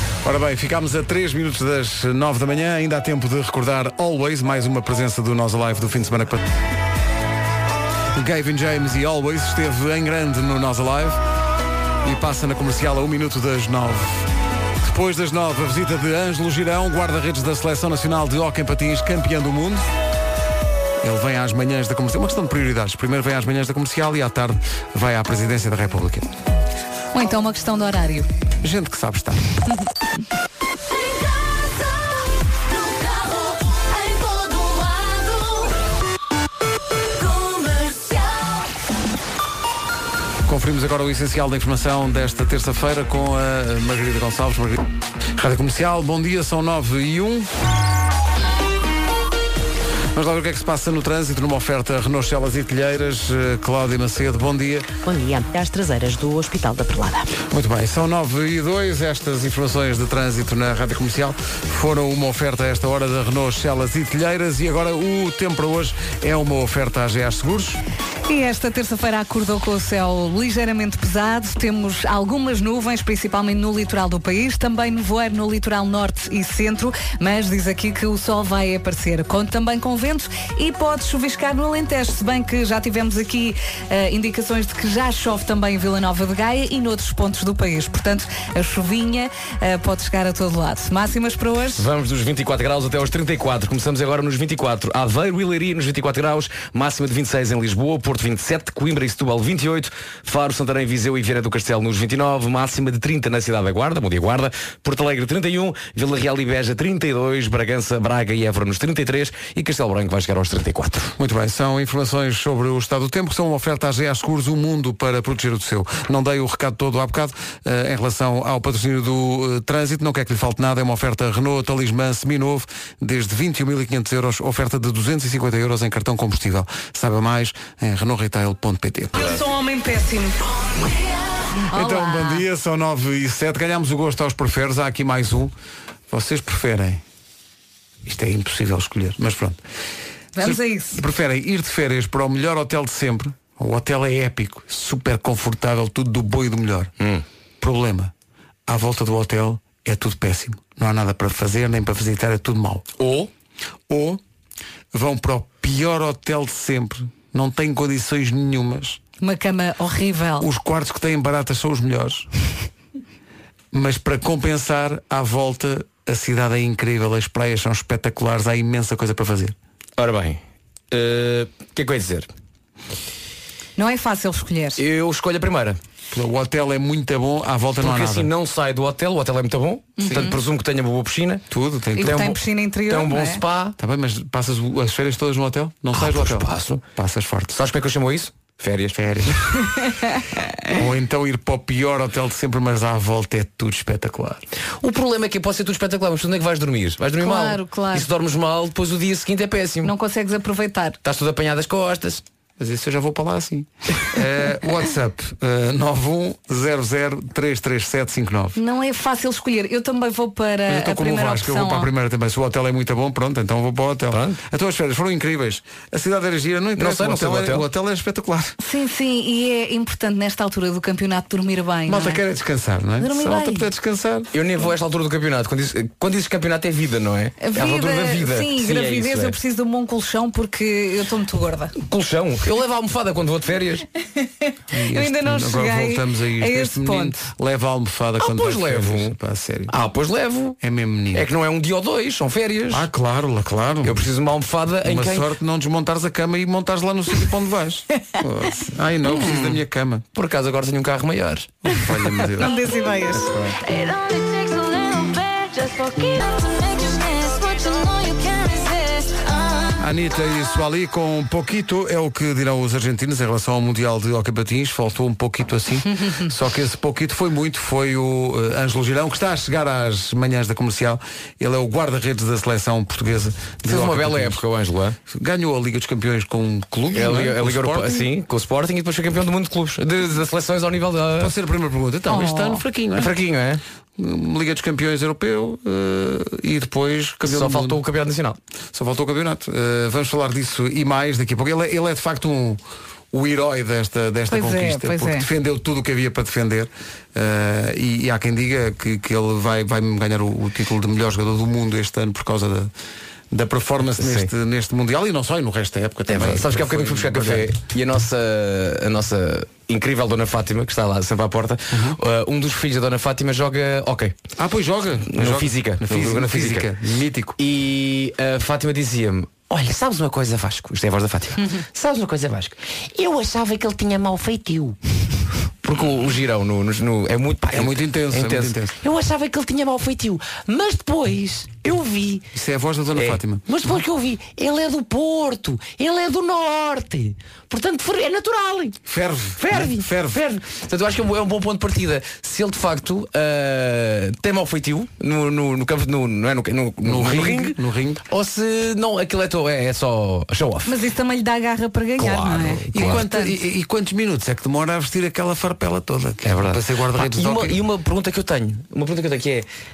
Ora bem, ficámos a 3 minutos das 9 da manhã, ainda há tempo de recordar Always, mais uma presença do Nós Alive do fim de semana que passou. Gavin James e Always esteve em grande no Nós Alive e passa na comercial a 1 minuto das 9. Depois das 9, a visita de Ângelo Girão, guarda-redes da Seleção Nacional de Hockey em Patins, campeão do mundo. Ele vem às manhãs da comercial, uma questão de prioridades. Primeiro vem às manhãs da comercial e à tarde vai à Presidência da República. Ou então uma questão de horário. Gente que sabe estar. Conferimos agora o essencial da informação desta terça-feira com a Margarida Gonçalves. Margarida. Rádio Comercial, bom dia, são 9 e 1. Vamos lá ver o que é que se passa no trânsito, numa oferta Renault Celas e Telheiras. Eh, Cláudia Macedo, bom dia. Bom dia. Às traseiras do Hospital da Perlada. Muito bem, são 9 e 2. Estas informações de trânsito na Rádio Comercial foram uma oferta a esta hora da Renault Celas e Telheiras. E agora o tempo para hoje é uma oferta à GS Seguros. E esta terça-feira acordou com o céu ligeiramente pesado. Temos algumas nuvens, principalmente no litoral do país, também nevoeiro no litoral norte e centro, mas diz aqui que o sol vai aparecer. Conto também com ventos e pode chuviscar no Alentejo, se bem que já tivemos aqui eh, indicações de que já chove também em Vila Nova de Gaia e noutros pontos do país. Portanto, a chuvinha eh, pode chegar a todo lado. Máximas para hoje? Vamos dos 24 graus até aos 34. Começamos agora nos 24. Aveiro e Leiria nos 24 graus, máxima de 26 em Lisboa, Porto 27, Coimbra e Setúbal 28, Faro, Santarém, Viseu e Vieira do Castelo nos 29, máxima de 30 na cidade da Guarda, Bom dia Guarda, Porto Alegre 31, Vila Real e Beja 32, Bragança, Braga e Évora nos 33 e Castelo Branco vai chegar aos 34. Muito bem, são informações sobre o estado do tempo que são uma oferta à GA Seguros, o mundo para proteger o do seu. Não dei o recado todo há bocado eh, em relação ao patrocínio do eh, trânsito, não quer que lhe falte nada, é uma oferta Renault Talismã seminovo, desde 21.500 euros, oferta de 250 euros em cartão combustível. Saiba mais em renaultretail.pt. Eu sou um homem péssimo. Então, bom dia, são 9 e 7, ganhámos o gosto aos preferes, há aqui mais um. Vocês preferem? Isto é impossível escolher, mas pronto. Vamos Se a isso. Preferem ir de férias para o melhor hotel de sempre. O hotel é épico, super confortável, tudo do bom e do melhor. Problema. À volta do hotel é tudo péssimo. Não há nada para fazer, nem para visitar, é tudo mau. Ou, ou vão para o pior hotel de sempre, não têm condições nenhumas. Uma cama horrível. Os quartos que têm baratas são os melhores. Mas para compensar, à volta, a cidade é incrível, as praias são espetaculares, há imensa coisa para fazer. Ora bem, o que é que eu ia dizer? Não é fácil escolher. Eu escolho a primeira. O hotel é muito bom, à volta Porque não há assim nada. não sai do hotel, o hotel é muito bom, portanto presumo que tenha uma boa piscina. Tudo, tem E um tem bom- piscina interior. tem um bom não é? spa. Está bem, mas passas o- as férias todas no hotel? Não sais do Ah, pois hotel? passo. Passas forte. Sabes como é que eu chamo isso? Férias. Férias. Ou então ir para o pior hotel de sempre, mas à volta é tudo espetacular. O problema é que pode ser tudo espetacular, mas tu onde é que vais dormir? Vais dormir mal. Claro, claro. E se dormes mal, depois o dia seguinte é péssimo. Não consegues aproveitar. Estás tudo apanhado às costas. Mas isso eu já vou para lá assim. Eh, WhatsApp eh, 910033759. Não é fácil escolher. Eu também vou para Mas eu É, a estou como o primeira Vasco, eu opção. vou para a ó. primeira também. Se o hotel é muito bom, pronto, então vou para o hotel. Então as férias foram incríveis. A cidade era gira, não interessa. sei, não sei o, do hotel é, hotel. o hotel é espetacular. Sim, sim, e é importante nesta altura do campeonato dormir bem. Malta não é? quer é descansar, não é? Dormir Se a malta bem. puder descansar. Eu nem vou a esta altura do campeonato. Quando dizes, quando dizes campeonato é vida, não é? é a altura da vida. Sim, é gravidez, isso, é. eu preciso de um bom colchão porque eu estou muito gorda. Colchão. Eu levo a almofada quando vou de férias. Eu ainda não Este- cheguei Agora voltamos a isto. a Este esse menino ponto. Leva a almofada Ah, quando pois vai de levo. férias. Pá, a sério. Ah, pois levo. É mesmo menino. É que não é um dia ou dois, são férias. Ah, claro, lá, claro. Eu preciso de uma almofada em Uma quem... sorte não desmontares a cama e montares lá no sítio para onde vais. Ai não, preciso da minha cama. Por acaso agora tenho um carro maior. Olha-me Deus. Não dês ideias. It only takes a little bit just for keeps to make you miss what you know you can't resist. Uh. Anitta e Suali com Poquito é o que dirão os argentinos em relação ao Mundial de Hockey Patins. Faltou um pouquito assim. Só que esse pouquito foi muito. Foi o eh, Ângelo Girão, que está a chegar às manhãs da comercial. Ele é o guarda-redes da seleção portuguesa. de Fez uma hóquei bela patins. época o Ângelo, é? Ganhou a Liga dos Campeões com clubes. É a não é? Liga, a Com o Liga Europa, Sporting. sim, com o Sporting e depois foi campeão do mundo de clubes, de- das seleções ao nível da. Pode ser a primeira pergunta. Então, Oh. este ano fraquinho, é? Fraquinho, é? Liga dos Campeões Europeu eh, e depois campeão Só do faltou mundo. o campeonato nacional. Só faltou o campeonato. Eh, vamos falar disso e mais daqui a pouco. Ele, é- ele é de facto um, o herói desta, desta Pois é, conquista, pois porque é. defendeu tudo o que havia para defender. Eh, e, e há quem diga que, que ele vai, vai mesmo ganhar o, o título de melhor jogador do mundo este ano por causa da, da performance Sim. neste, neste Mundial e não só, e no resto da época É também. verdade. Sabes que há Foi bocadinho fui buscar café e a nossa, a nossa incrível Dona Fátima, que está lá sempre à porta, Uhum. uh, um dos filhos da Dona Fátima joga ok. Ah, pois joga. Na Joga. física. Na No física. jogo na na física. física. Mítico. E a Fátima dizia-me, olha, sabes uma coisa Vasco? Isto é a voz da Fátima. Sabes uma coisa Vasco? Eu achava que ele tinha mau feitio. Porque o, o girão no, no- no- é muito pá, É muito intenso, é muito intenso. Eu achava que ele tinha mau feitio. Mas depois eu vi. Isso é a voz da Dona É. Fátima. Mas depois que eu vi, ele é do Porto, ele é do Norte. Portanto, fer- é natural. Ferve. Ferve. Ferve. Ferve. Portanto, eu acho que é um, é um bom ponto de partida. Se ele de facto ah, tem mau feitio no, no, no campo, no, não é? No, no, no No ringue, ringue. No ringue. ou se não, aquilo é, to- é, é só show off. Mas isso também lhe dá garra para ganhar, Claro, não E, é? É quanto- importante. e- e quantos minutos é que demora a vestir aquela farpela toda? É verdade. Para ser guarda-redes Pá, de e, uma, hóquei. e uma pergunta que eu tenho, uma pergunta que eu tenho que é